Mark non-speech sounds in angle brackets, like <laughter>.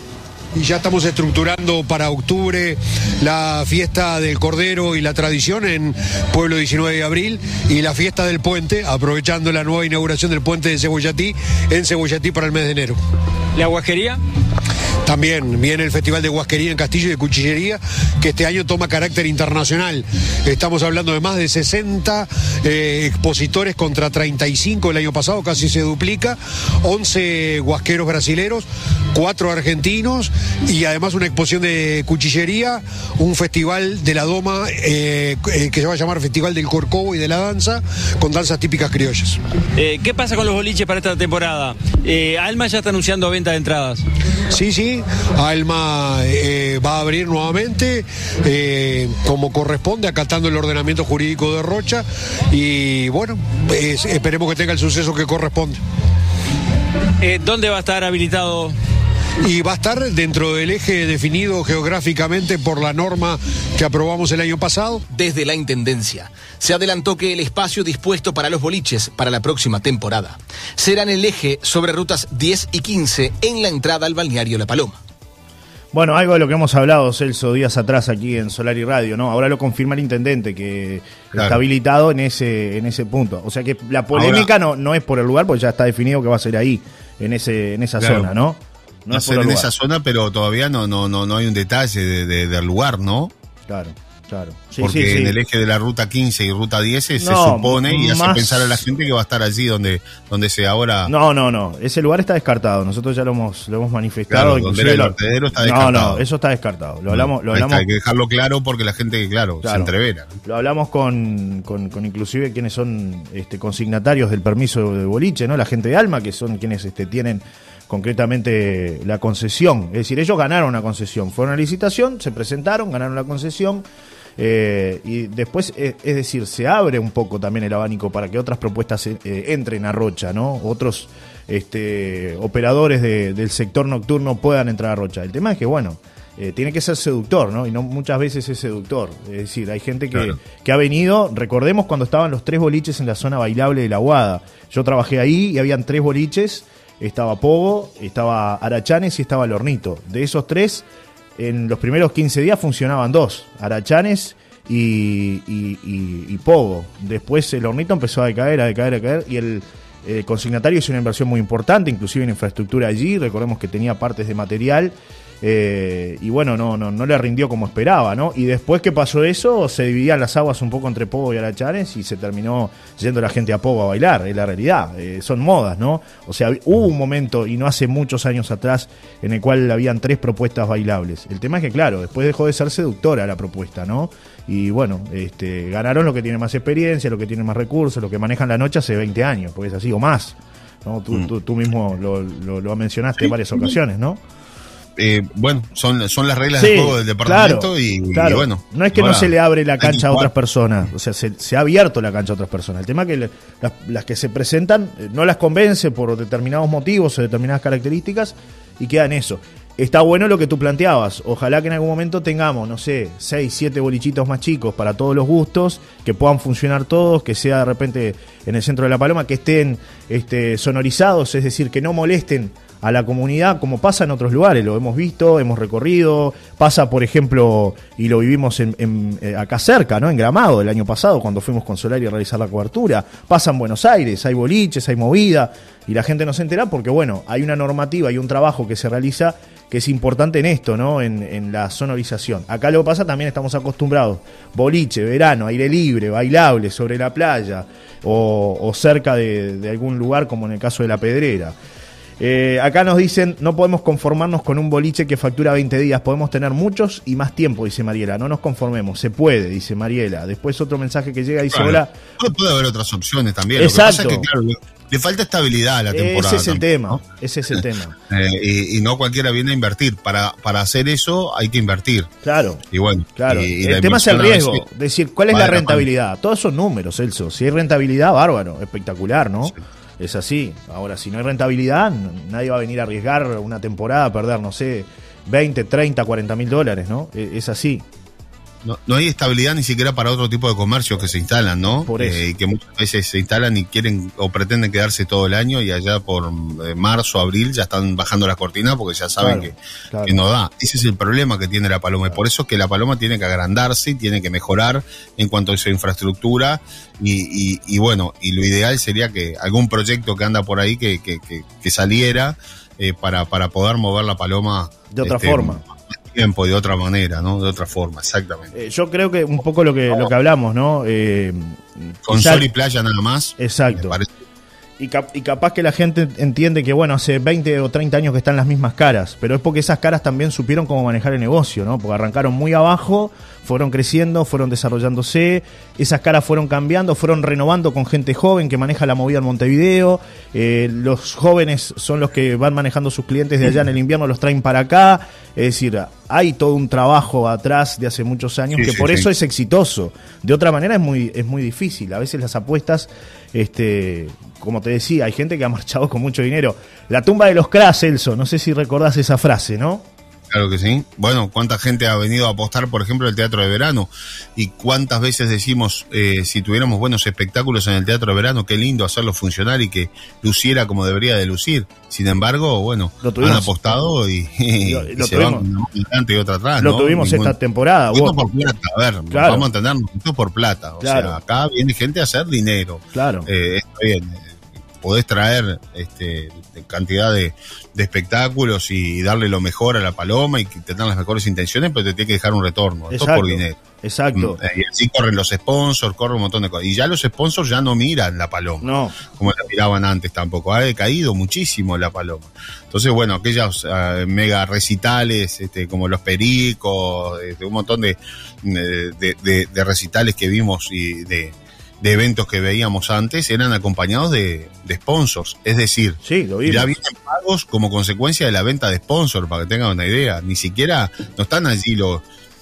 y ya estamos estructurando para octubre la fiesta del Cordero y la tradición en Pueblo 19 de abril y la fiesta del puente, aprovechando la nueva inauguración del puente de Cebollatí en Cebollatí para el mes de enero. ¿La guajería? También viene el Festival de Huasquería en Castillo y de Cuchillería, que este año toma carácter internacional. Estamos hablando de más de 60 eh, expositores contra 35 el año pasado, casi se duplica, 11 huasqueros brasileros, 4 argentinos y además una exposición de cuchillería, un festival de la Doma eh, eh, que se va a llamar Festival del Corcovo y de la Danza, con danzas típicas criollas. ¿Qué pasa con los boliches para esta temporada? Alma ya está anunciando venta de entradas. Sí, sí, Alma eh, va a abrir nuevamente eh, como corresponde, acatando el ordenamiento jurídico de Rocha y bueno, esperemos que tenga el suceso que corresponde. Eh, ¿Dónde va a estar habilitado y va a estar dentro del eje definido geográficamente por la norma que aprobamos el año pasado. Desde la Intendencia se adelantó que el espacio dispuesto para los boliches para la próxima temporada será en el eje sobre rutas 10 y 15 en la entrada al balneario La Paloma. Bueno, algo de lo que hemos hablado, Celso, días atrás aquí en Solar y Radio, ¿no? Ahora lo confirma el intendente, que está habilitado en ese, en ese punto. O sea que la polémica no, no es por el lugar, porque ya está definido que va a ser ahí, en ese, en esa zona, ¿no? No va a ser en esa zona, pero todavía no, no, no, no hay un detalle de, del lugar, ¿no? Claro. Claro. Porque en el eje de la ruta 15 y ruta 10 se supone y hace pensar a la gente que va a estar allí donde, donde se ahora. No, no, no. Ese lugar está descartado. Nosotros ya lo hemos, lo hemos manifestado. donde el vertedero está descartado. No, no, eso está descartado. Lo hablamos, lo hablamos... Hay que dejarlo claro porque la gente, claro, se entrevera. Lo hablamos con, con, inclusive quienes son este, consignatarios del permiso de boliche, ¿no? La gente de Alma, que son quienes este, tienen concretamente la concesión. Es decir, ellos ganaron una concesión. Fueron a licitación, se presentaron, ganaron la concesión. Eh, y después, eh, es, decir, se abre un poco también el abanico para que otras propuestas eh, entren a Rocha, ¿no? Otros este, operadores del sector nocturno puedan entrar a Rocha. El tema es que, bueno, eh, tiene que ser seductor, ¿no? Y no muchas veces es seductor. Es decir, hay gente que, que, ha venido, recordemos cuando estaban los tres boliches en la zona bailable de la Guada. Yo trabajé ahí y habían tres boliches, estaba Pogo, estaba Arachanes y estaba el Hornito. De esos tres, en los primeros 15 días funcionaban dos, Arachanes y, y, Pogo. Después el Hornito empezó a decaer, a decaer, a decaer y el consignatario hizo una inversión muy importante, inclusive en infraestructura allí, recordemos que tenía partes de material eh, y bueno, no, no, no le rindió como esperaba, ¿no? Y después que pasó eso, se dividían las aguas un poco entre Pogo y Arachanes y se terminó yendo la gente a Pogo a bailar, es la realidad. Eh, son modas, ¿no? O sea, hubo un momento, y no hace muchos años atrás, en el cual habían tres propuestas bailables. El tema es que, claro, después dejó de ser seductora la propuesta, ¿no? Y bueno, este, ganaron lo que tiene más experiencia, lo que tiene más recursos, lo que manejan la noche hace 20 años, porque es así, o más. ¿no? Tú, mm. tú, mismo lo, lo, mencionaste en varias ocasiones, ¿no? Eh, bueno, son, son las reglas del juego del departamento y, bueno. No es que no se le abre la cancha a otras personas, o sea, se, ha abierto la cancha a otras personas. El tema es que las, que se presentan eh, no las convence por determinados motivos o determinadas características y queda en eso. Está bueno lo que tú planteabas. Ojalá que en algún momento tengamos, no sé, 6, 7 bolichitos más chicos para todos los gustos, que puedan funcionar todos, que sea de repente en el centro de la paloma, que estén este, sonorizados, es decir, que no molesten a la comunidad como pasa en otros lugares, lo hemos visto, hemos recorrido, pasa por ejemplo, y lo vivimos en, eh, acá cerca, ¿no? En Gramado el año pasado cuando fuimos con Solari a realizar la cobertura, pasa en Buenos Aires, hay boliches, hay movida, y la gente no se entera porque bueno, hay una normativa y un trabajo que se realiza que es importante en esto, ¿no? En, la sonorización. Acá lo que pasa también estamos acostumbrados, boliche, verano, aire libre, bailable, sobre la playa, o, cerca de algún lugar como en el caso de la Pedrera. Eh, acá nos dicen, no podemos conformarnos con un boliche que factura 20 días, podemos tener muchos y más tiempo, dice Mariela. No nos conformemos, se puede, dice Mariela. Después otro mensaje que llega dice, hola. Puede haber otras opciones también. Exacto. le falta estabilidad a la temporada. Ese es el tema, ese es el tema. Eh, y, no cualquiera viene a invertir. Para, para hacer eso hay que invertir. Claro. Y bueno. Claro. el tema es el riesgo. decir, ¿cuál es la rentabilidad? Todos son números, Celso. Si hay rentabilidad, bárbaro, espectacular, ¿no? Es así. Ahora, si no hay rentabilidad, nadie va a venir a arriesgar una temporada a perder, no sé, 20, 30, 40 mil dólares, ¿no? E, es así. No, hay estabilidad ni siquiera para otro tipo de comercios que se instalan, ¿no? Por eso. Eh, que muchas veces se instalan y quieren o pretenden quedarse todo el año y allá por eh, marzo, abril ya están bajando las cortinas porque ya saben que, no da. Ese es el problema que tiene la Paloma y por eso es que la Paloma tiene que agrandarse, tiene que mejorar en cuanto a su infraestructura y, bueno, y lo ideal sería que algún proyecto que anda por ahí que, que, saliera eh, para, para poder mover la Paloma. De otra este, forma tiempo, de otra manera, ¿no? De otra forma, exactamente. Eh, yo creo que un poco lo que, lo que hablamos, ¿no? Eh, Con sol y playa nada más. Exacto. Y, y, capaz que la gente entiende que, bueno, hace 20 o 30 años que están las mismas caras, pero es porque esas caras también supieron cómo manejar el negocio, ¿no? Porque arrancaron muy abajo, fueron creciendo, fueron desarrollándose, esas caras fueron cambiando, fueron renovando con gente joven que maneja la movida en Montevideo, eh, los jóvenes son los que van manejando sus clientes de allá en el invierno, los traen para acá, es decir, hay todo un trabajo atrás de hace muchos años que por eso es exitoso, de otra manera es muy, es muy difícil, a veces las apuestas este, como te decía, hay gente que ha marchado con mucho dinero. La tumba de los cracks, Celso, no sé si recordás esa frase, ¿no? Claro que sí. Bueno, cuánta gente ha venido a apostar, por ejemplo, el teatro de verano. Y cuántas veces decimos, eh, si tuviéramos buenos espectáculos en el teatro de verano, qué lindo hacerlo funcionar y que luciera como debería de lucir. Sin embargo, bueno, lo han apostado <laughs> y, lo, se van y otra atrás. Lo tuvimos esta temporada. Esto por plata, a ver, vamos a entendernos, esto por plata. O sea, acá viene gente a hacer dinero. Claro. Eh, está bien podés traer este, cantidad de, espectáculos y, darle lo mejor a la paloma y tener las mejores intenciones, pero te tiene que dejar un retorno. Exacto, por dinero. Exacto. Mm, y así corren los sponsors, corren un montón de cosas. Y ya los sponsors ya no miran la paloma. No. Como la miraban antes tampoco. Ha decaído muchísimo la paloma. Entonces, bueno, aquellos ah, mega recitales, este, como los pericos, este, un montón de, de recitales que vimos y de de eventos que veíamos antes eran acompañados de, sponsors. Es decir, sí, ya vienen pagos como consecuencia de la venta de sponsors, para que tengan una idea. Ni siquiera no están allí los,